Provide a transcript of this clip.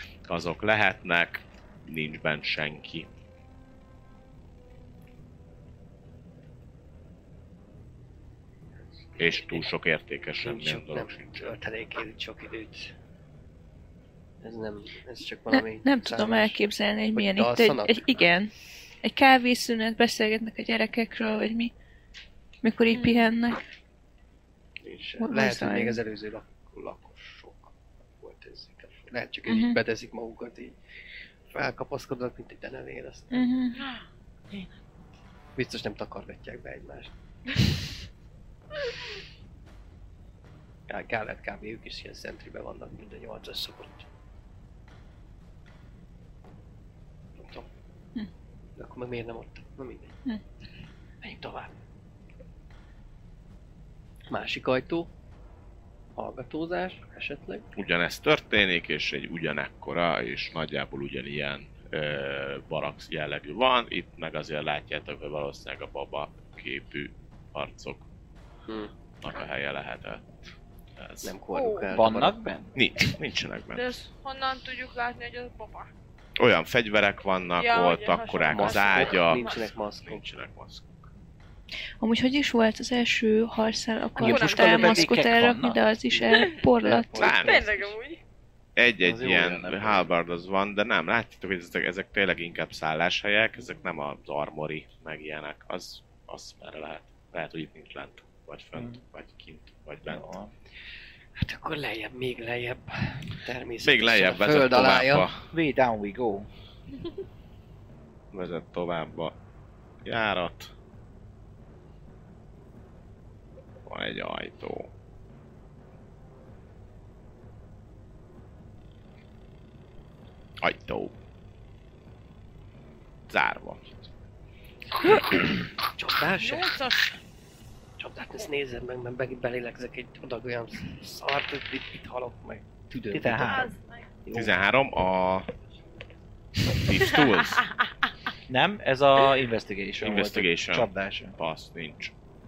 azok lehetnek, nincs bent senki. És túl sok értékes semmilyen dolog sincs. töltenék én itt sok időt. Ez nem, ez csak Ne, valami... nem tudom szárnyas. elképzelni, hogy Hogy milyen itt egy, dalszanak? egy, igen, egy kávészünet, beszélgetnek a gyerekekről, vagy mi, mikor így Hmm. pihennek. Nincs. Hol- Lehet, hol hogy zajlik? még az előző lak- lakosok volt ez. inkább. Lehet csak, hogy Mhm. így beteszik magukat, így felkapaszkodnak, mint egy denevér, azt Uh-huh. biztos nem takargatják be egymást. Kell- Kellett kb. ők is ilyen centribe vannak, mint a nyolcas szokott. Nem tudom. Hm. De akkor meg miért nem ott? Na mindegy. Hm. Menjünk tovább. Másik ajtó. Hallgatózás esetleg. ugyanezt történik, és egy ugyanekkora, és nagyjából ugyanilyen ö, baraks jellegű van, itt meg azért látjátok, hogy valószínűleg a baba képű harcoknak Hm. a helye lehetett. Ez. Nem korjuk el. Vannak benne? Nincs, nincsenek benne. De ezt honnan tudjuk látni, hogy az baba? Olyan fegyverek vannak, Ja, ja, ott ugye, akkorák az hasonló. ágya, Nincs. Nincsenek maszkok. nincsenek maszk. Amúgy hogy is volt az első harcán, akkor Ugye, most puskadobó elmaszkot békek elrakni, vannak. de az is elporlat. Lám, Tényleg amúgy. egy-egy Az jó lenne. ilyen halbard az van, de nem, látjátok, hogy ezek, ezek tényleg inkább szálláshelyek, ezek nem az armori, meg ilyenek, az, az már lehet. Lehet, hogy itt nincs lent, vagy fönt, Hmm. vagy kint, vagy bent. Jó. Hát akkor lejjebb, még lejjebb. Természetesen Még lejjebb a vezet föld tovább, alája. a, Way down we go. vezet tovább a járat. Van egy ajtó. Ajtó. Zárva. Csapdál se? Nyolcas. Csapdát ezt nézem meg, mert megint belélegzek egy adag olyan szart, hogy itt, itt halok meg. Tüdőm. 13. Az meg. Jó. 13 a... Tisztulsz? Nem, ez a investigation, Investigation. volt. Csapdása. Passz, nincs.